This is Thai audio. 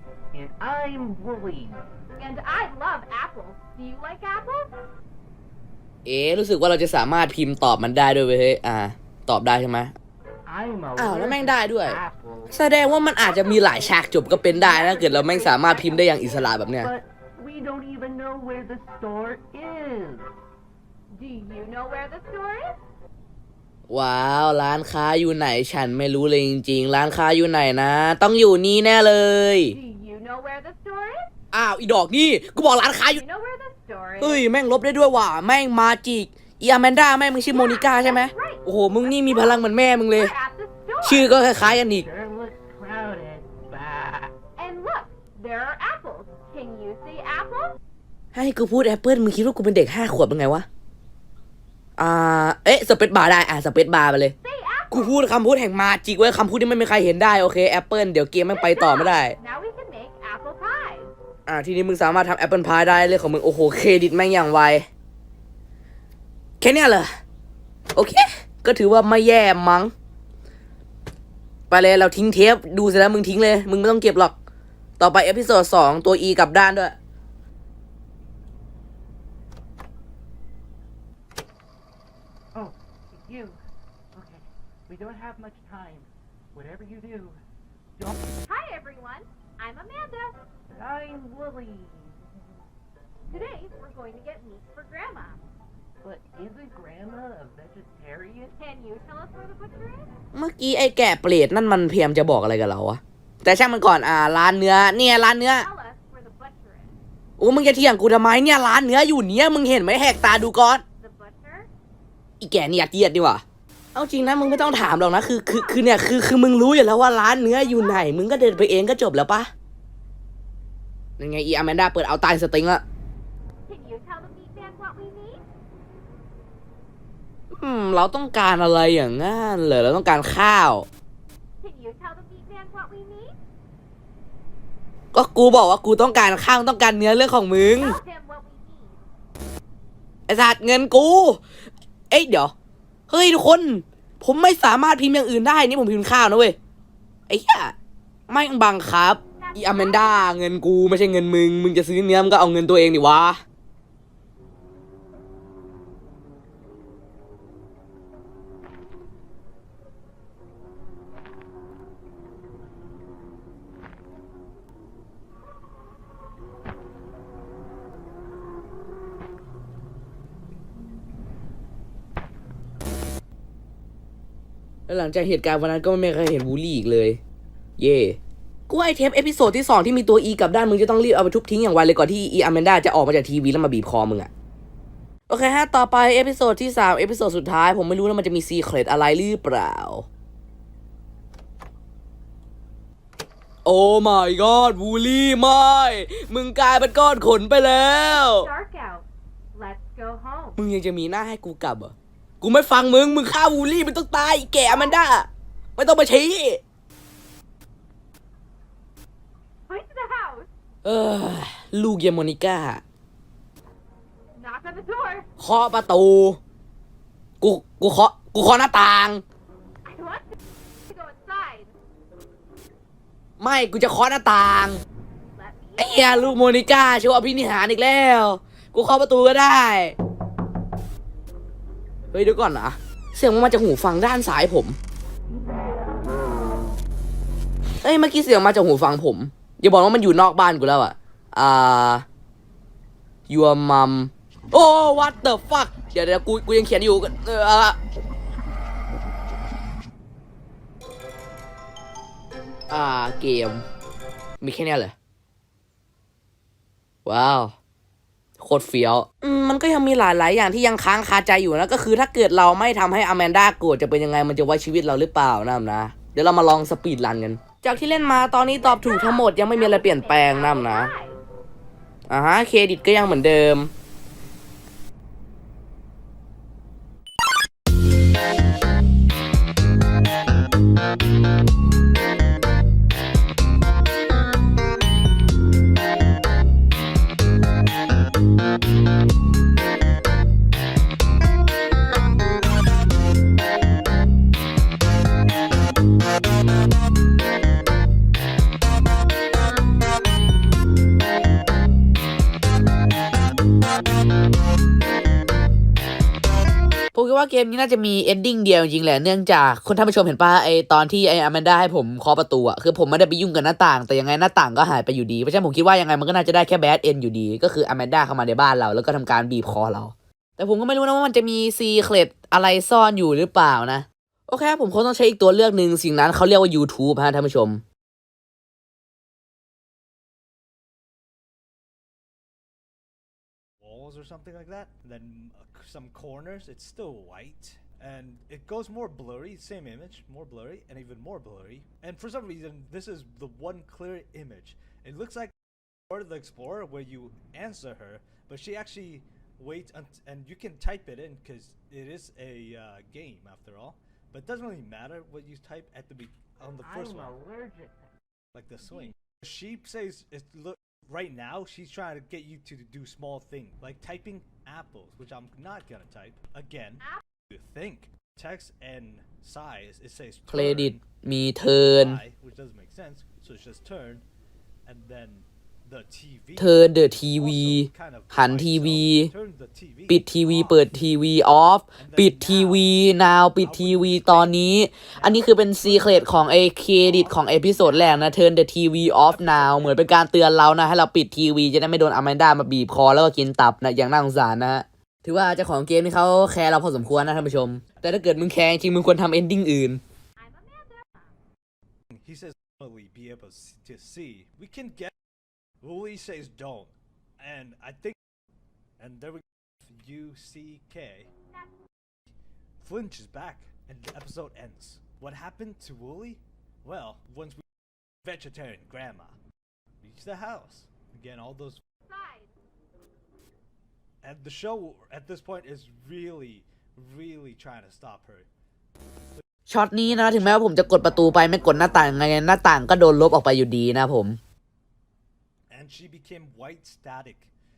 And I'm Wooly. And I love apples. Do you like apples? เอ๊ะรู้สึกว่าเราจะสามารถพิมพ์ตอบมันได้ด้วยเว้ยเฮ้ยอ่า ตอบได้ใช่ไหม I'm a อ้าวแล้วแม่งได้ด้วย apple. แสดงว่ามันอาจจะมีหลายฉากจบก็เป็นได้นะถ้าเกิดเราแม่งสามารถพิมพ์ได้อย่างอิสระแบบเนี้ย But we don't even know where the store is. Do you know where the store is? ว้าว ร้านค้าอยู่ไหนฉันไม่รู้เลยจริงๆ ร้านค้าอยู่ไหนนะ ต้องอยู่นี่แน่เลย Do you know where the store is? อ้าวอีดอกนี่กูบอกร้านค้า Do อยู่ you know where the store is? เฮ้ยแม่งลบได้ด้วยว่ะแม่งมาจิกอีอาแมนด้าแม่งมึงชื่อโมนิก้าใช่ไหม Right. โอ้โหมึงนี่มีพลังเหมือนแม่มึงเลย We're at the store. ชื่อก็คล้ายๆกันอีก Sure looks crowded. Bah. And look, there are apples. Can you see apples? ให้กูพูดแอปเปิลมึงคิดว่ากูเป็นเด็กห้าขวบเป็นไงวะ อ่า เอ๊ะสเปซบาร์ได้ อะสเปซบาร์ไปเลย กูพูดคำพูดแห่งมาจิกไว้คำพูดที่ไม่มีใครเห็นได้ โอเคแอปเปิลเดี๋ยวเกมม่งไปต่อไม่ได้ อ่า ทีนี้มึงสามารถทำแอปเปิลพายได้เลยของมึง โอ้โห เครดิตแม่งอย่างไว แค่เนี้ยเหรอ โอเค ก็ถือว่าไม่แย่มั้ง ไปเลยเราทิ้งเทป ดูเสร็จแล้วมึงทิ้งเลย มึงไม่ต้องเก็บหรอก ต่อไปเอพิโซดสองตัว E กลับด้านด้วย Oh, it's you. Okay. We don't have much time. Whatever you do, don't. Hi, everyone. I'm Amanda. And I'm Wooly. Today, we're going to get meat for Grandma. But isn't Grandma a vegetarian? Can you tell us where the butcher is? เมื่อกี้ไอ้แกะเปรตนั่นมันพยายามจะบอกอะไรกับเราอะแต่ช่างมันก่อนอ่าร้านเนื้อเนี่ยร้านเนื้อ Tell us where the butcher is. โอ้มึงจะเถียงกูทำไมเนี่ยร้านเนื้ออยู่เนี้ยมึงเห็นไหมแหกตาดูก่อน The butcher? อีแกนี่อยากเยียดดีว่ะ เอาจริงนะมึงไม่ต้องถามหรอกนะคือคือคือเนี่ยคือคือมึงรู้อยู่แล้วว่าร้านเนื้ออยู่ไหน มึงก็เดินไปเองก็จบแล้วปะยังไงอีอาแมนด้าเปิดเอาใตายสติงละ Can you tell the meat man what we need? อืมเราต้องการอะไรอย่างงั้นเหรอเราต้องการข้าว Can you tell the meat man what we need? ก็กูบอกว่ากูต้องการข้าวต้องการเนื้อเรื่องของมึง Tell him what we need. ไอ้สัตว์เงินกู เอ้ยเดี๋ยว เฮ้ยทุกคน ผมไม่สามารถพิมพ์อย่างอื่นได้ นี่ผมพิมพ์ข้าวนะเว้ย ไอ้เหี้ยไม่งบังคับอีอแมนด้าเงินกูไม่ใช่เงินมึง มึงจะซื้อเนื้อมก็เอาเงินตัวเองดิวะ แล้วหลังจากเหตุการณ์วันนั้นก็ไม่มีใครเห็นวูลลี่อีกเลย เย่กูว่าไอเทปเอพิโซดที่สองที่มีตัว E กลับด้านมึงจะต้องรีบเอาไปทุบทิ้งอย่างไวเลยก่อนที่อีอแมนด้าจะออกมาจากทีวีแล้วมาบีบคอมึงอะโอเคฮะ ต่อไปเอพิโซดที่สามเอพิโซดสุดท้าย ผมไม่รู้ว่ามันจะมีซีเครตอะไรหรือเปล่า โอ้ my god วูลลี่ไม่ มึงกลายเป็นก้อนขนไปแล้ว Dark out. Let's go home. มึงยังจะมีหน้าให้กูกลับเหรอ กูไม่ฟังมึง มึงฆ่าวูลลี่มันต้องตายไอ้แกอแมนด้าไม่ต้องมาชี้ Point to the house. เออ ลูกเยโมนิก้า Knock on the door. เคาะประตู กู กูเคาะ กูเคาะหน้าต่าง I want to go inside. ไม่ กูจะเคาะหน้าต่าง Let me ไอ้เหี้ยลูกโมนิก้าชัวร์พินิหารอีกแล้ว กูเคาะประตูก็ได้ เฮ้ยเดี๋ยวก่อนนะเสียงมันมาจากหูฟังด้านซ้ายผมเอ้ยเมื่อกี้เสียงมาจากหูฟังผมอย่าบอกว่ามันอยู่นอกบ้านกูแล้วอะอ่า your mom โอ้ what the fuck เดี๋ยวเดี๋ยวกูกูยังเขียนอยู่เอออะอ่าเกม มีแค่เนี้ยเลยว้าว โคตรเฟี้ยวมันก็ยังมีหลายๆอย่างที่ยังค้างคาใจอยู่นะก็คือถ้าเกิดเราไม่ทำให้อแมนด้าโกรธจะเป็นยังไงมันจะไว้ชีวิตเราหรือเปล่านะนะเดี๋ยวเรามาลองสปีดรันกัน จากที่เล่นมาตอนนี้ตอบถูกทั้งหมดยังไม่มีอะไรเปลี่ยนแปลงนะนะอ่าฮะเครดิตก็ยังเหมือนเดิมผม คิดว่าเกมนี้น่าจะมีเอนดิ้งเดียวจริงแหละ เนื่องจากคนท่านผู้ชมเห็นป่ะไอตอนที่ไออแมนด้าให้ผมเคาะประตูอะคือผมไม่ได้ไปยุ่งกับหน้าต่าง แต่ยังไงหน้าต่างก็หายไปอยู่ดี เพราะฉะนั้นผมคิดว่ายังไงมันก็น่าจะได้แค่แบดเอนอยู่ดี ก็คืออแมนด้าเข้ามาในบ้านเรา แล้วก็ทำการบีบคอเรา แต่ผมก็ไม่รู้นะว่ามันจะมีซีเครตอะไรซ่อนอยู่หรือเปล่านะ โอเค ผมคงต้องใช้อีกตัวเลือกหนึ่งสิ่งนั้นเขาเรียกว่า YouTube ฮะท่านผู้ชม walls or something like that. Then uh, some corners, it's still white. And it goes more blurry, same image, more blurry, and even more blurry. And for some reason, this is the one clear image. It looks like part of the Explorer where you answer her, but she actually waits and you can type it in because it is a uh, game after all. But it doesn't really matter what you type at the be- on the 1st I'm one allergic. like the swing. She says it's look right now she's trying to get you to do small things like typing apples which i'm not gonna type again. You think. Text and size it says turn, เครดิตมีเทิร์น turn which doesn't make sense so it's just turn and then เทิร์นเดอะทีวี also kind of หัน Y, ทีวี so turn the TV ปิดทีวี off. เปิดทีวีออฟปิดทีวีนาวปิดทีวีตอนนี้ อันนี้คือเป็นซีเครตของไอเครดิตของเอพิโซดแรกนะ Turn the TV off now เหมือนเป็นการเตือนเรานะ ให้เราปิดทีวีจะได้ไม่โดนอแมนด้ามาบีบคอแล้วก็กินตับนะอย่างน่าสงสารนะฮะถือว่าเจ้าของเกมนี่เขาแคร์เราพอสมควรนะท่านผู้ชม แต่ถ้าเกิดมึงแคร์จริงมึงควรทำเอนดิ้งอื่น I'm Amanda. He says only be able s- to see. We can get. Wooly says don't, and I think, and there we go, U C K. Flinch is back, and the episode ends. What happened to Wooly? Well, once we vegetarian grandma reach the house again, all those Side. and the show at this point is really, really trying to stop her. ช็อตนี้นะถึงแม้ว่าผมจะกดประตูไปไม่กดหน้าต่างไงหน้าต่างก็โดนลบออกไปอยู่ดีนะผม she became white static,